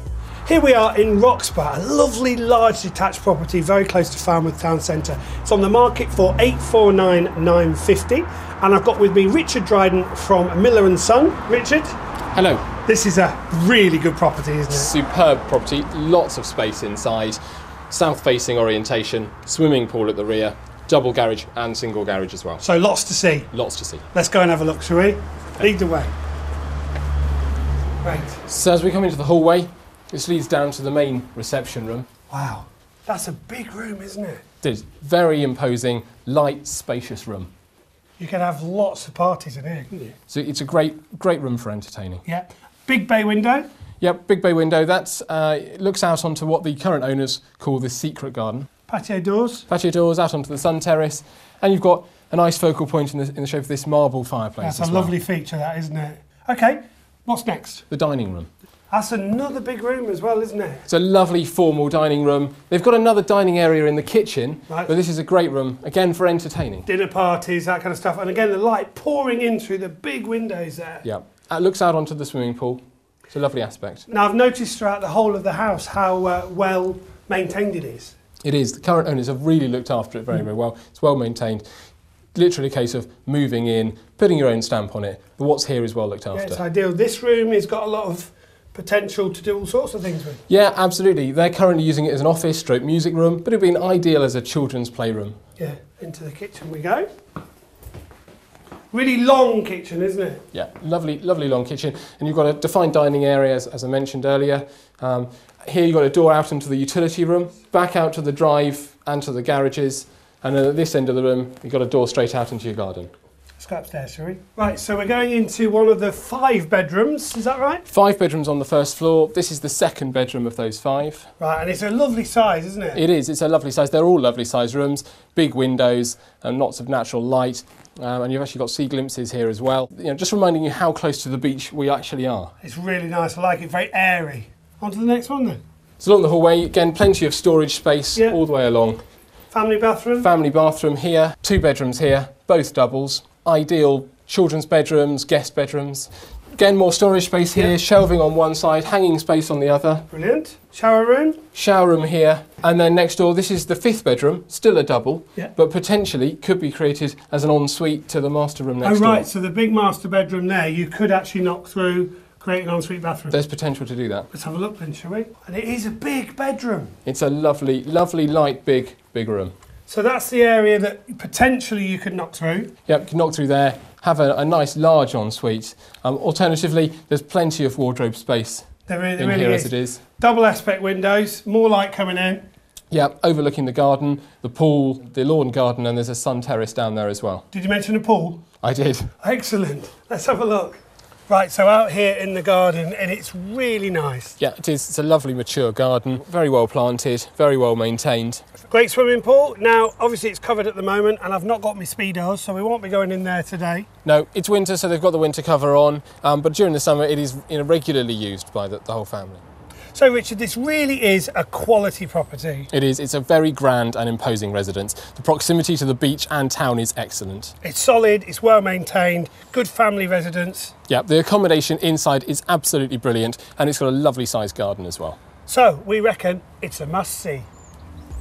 Here we are in Roxburgh, a lovely large detached property very close to Falmouth Town Centre. It's on the market for 849,950 and I've got with me Richard Dryden from Miller and Son. Richard, Hello. this is a really good property, isn't it? Superb property, lots of space inside, south facing orientation, swimming pool at the rear, double garage and single garage as well. So lots to see. Lots to see. Let's go and have a look, shall we? Lead the way. Right. So as we come into the hallway, this leads down to the main reception room. Wow. That's a big room, isn't it? It is very imposing, light, spacious room. You can have lots of parties in here, couldn't you? So it's a great, great room for entertaining. Yeah. Big bay window. Yep, big bay window. That uh, looks out onto what the current owners call the secret garden. Patio doors. Patio doors out onto the sun terrace, and you've got a nice focal point in the, in the shape of this marble fireplace. That's a well. lovely feature, that, isn't it? Okay. What's next? The dining room. That's another big room as well, isn't it? It's a lovely formal dining room. They've got another dining area in the kitchen, Right. but this is a great room, again for entertaining. Dinner parties, that kind of stuff. And again, the light pouring in through the big windows there. Yeah. It looks out onto the swimming pool. It's a lovely aspect. Now, I've noticed throughout the whole of the house how uh, well maintained it is. It is. The current owners have really looked after it very, very well. It's well maintained. Literally a case of moving in, putting your own stamp on it, but what's here is well looked after. Yeah, it's ideal. This room has got a lot of potential to do all sorts of things with. Yeah, absolutely. They're currently using it as an office stroke music room, but it'd be an ideal as a children's playroom. Yeah, into the kitchen we go. Really long kitchen, isn't it? Yeah, lovely, lovely long kitchen, and you've got a defined dining area, as, as I mentioned earlier. Um, here you've got a door out into the utility room, back out to the drive and to the garages, and then at this end of the room you've got a door straight out into your garden. Let's go upstairs, shall we? Right, so we're going into one of the five bedrooms, is that right? Five bedrooms on the first floor. This is the second bedroom of those five. Right, and it's a lovely size, isn't it? It is. It's a lovely size. They're all lovely size rooms, big windows, and lots of natural light. Um, and you've actually got sea glimpses here as well. You know, just reminding you how close to the beach we actually are. It's really nice, I like it, very airy. On to the next one then. So along the hallway, again, plenty of storage space Yeah. all the way along. Family bathroom. Family bathroom here, two bedrooms here, both doubles. Ideal children's bedrooms, guest bedrooms. Again, more storage space here, shelving on one side, hanging space on the other. Brilliant. Shower room. Shower room here, and then next door, this is the fifth bedroom, still a double, Yeah. but potentially could be created as an ensuite to the master room next Oh, right, door. so the big master bedroom there, you could actually knock through, create an ensuite bathroom. There's potential to do that. Let's have a look then, shall we? And it is a big bedroom. It's a lovely, lovely, light, big, big room. So that's the area that potentially you could knock through. Yep, can knock through there, have a, a nice large ensuite. Um, alternatively, there's plenty of wardrobe space There really, in really here is. as it is. Double aspect windows, more light coming in. Yep, overlooking the garden, the pool, the lawn garden, and there's a sun terrace down there as well. Did you mention a pool? I did. Excellent. Let's have a look. Right, so out here in the garden, and it's really nice. Yeah, it is. It's a lovely mature garden, very well planted, very well maintained. Great swimming pool. Now, obviously, it's covered at the moment, and I've not got my speedos, so we won't be going in there today. No, it's winter, so they've got the winter cover on, um, but during the summer it is you know, regularly used by the, the whole family. So, Richard, this really is a quality property. It is. It's a very grand and imposing residence. The proximity to the beach and town is excellent. It's solid, it's well maintained, good family residence. Yeah, the accommodation inside is absolutely brilliant, and it's got a lovely sized garden as well. So, we reckon it's a must see.